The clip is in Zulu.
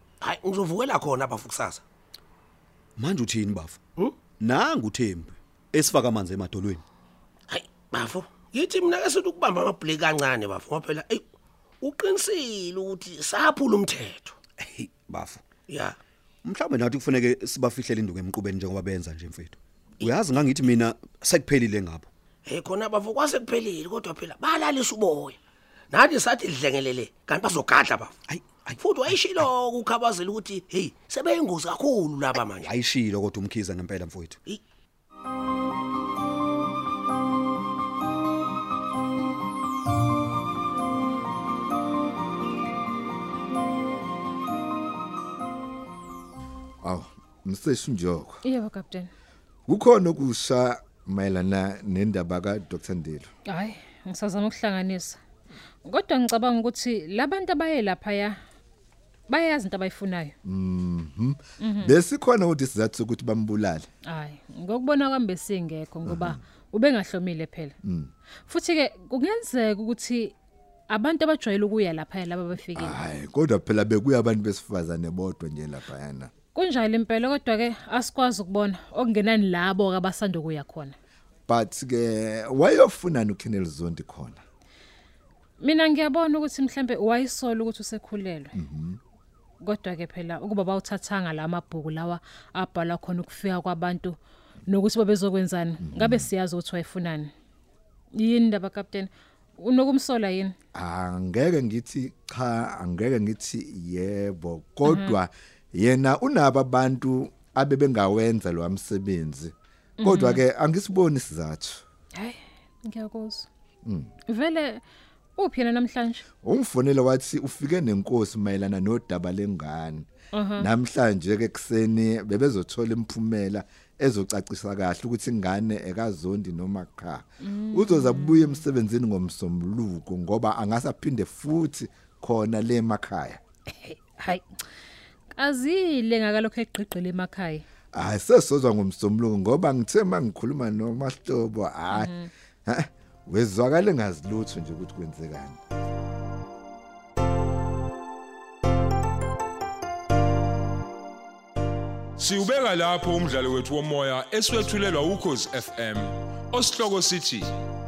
Hayi, ngizovukela khona bafo kusasa. Manje uthini bafu? Nanga uThembi esifaka amanzi emadolweni. Hayi, bafo, yithi mina ke sithi ukubamba amabhuleki kancane bafu ngoba phela eyi uqinisile ukuthi saphula umthetho Hey bafu. ya Mhlawumbe nathi kufanele sibafihlele induku emqubeni njengoba benza nje mfethu. Uyazi ngangithi mina sekuphelile ngabo. hey khona bafu kwase kuphelile kodwa phela balalisa uboya nathi sathi dlengelele kanti bazogadla bafu futhi wayishilo ukukhabazela ukuthi hey sebeyingozi kakhulu laba manje Ayishilo kodwa umkhize ngempela mfowethu. Aw, mseshu njoko. Yebo captain. Kukhona okusha mayelana nendaba ka Dr Ndilo. Hayi, ngisazama ukuhlanganisa. Kodwa ngicabanga ukuthi labantu abaye lapha ya bayazi into abayifunayo. Mhm. Mhm. Besikhona ukuthi sizathu sokuthi bambulale. Hayi, ngokubona kwami besingekho ngoba ubengahlomile phela. Mhm. Futhi ke kungenzeka ukuthi abantu abajwayele ukuya lapha laba bafikile. Hayi, kodwa phela bekuya abantu besifazane bodwa nje lapha yana. Kunjalo impela kodwa ke asikwazi ukubona okungenani labo ke abasanda kuya khona. But ke wayofuna uKenneth Zondi khona. Mina ngiyabona ukuthi mhlambe wayisola ukuthi usekhulelwe. Kodwa ke phela ukuba bawuthathanga lamabhuku lawa abhala khona ukufika kwabantu nokuthi babezokwenzani. Ngabe siyazi ukuthi wayifunani. Yini ndaba captain? Unokumsola yini? Angeke ngithi cha, angeke ngithi yebo, kodwa yena unabo abantu abebengawenza lo msebenzi. Kodwa ke angisiboni sizathu. Hayi, ngiyakuzwa. Mm. Vele uphi yena namhlanje? Umfonele wathi ufike nenkosi mayelana nodaba lengane. Mhm. Namhlanje ke kuseni bebezothola imphumela ezocacisa kahle ukuthi ingane ekazondi noma cha. Mm. Uzoza kubuya emsebenzini ngomsombuluko ngoba angasaphinde futhi khona le makhaya. Hayi. Azile ngakalokho egqigqile emakhaya. Hayi sesozwa ngomsombuluko ngoba ngithe mangikhuluma nomahlobo hayi. Ha? Wezwakale ngazilutho nje ukuthi kwenzekani. Siubeka lapho umdlalo wethu womoya eswetshulelwa ukhozi FM. Osihloko sithi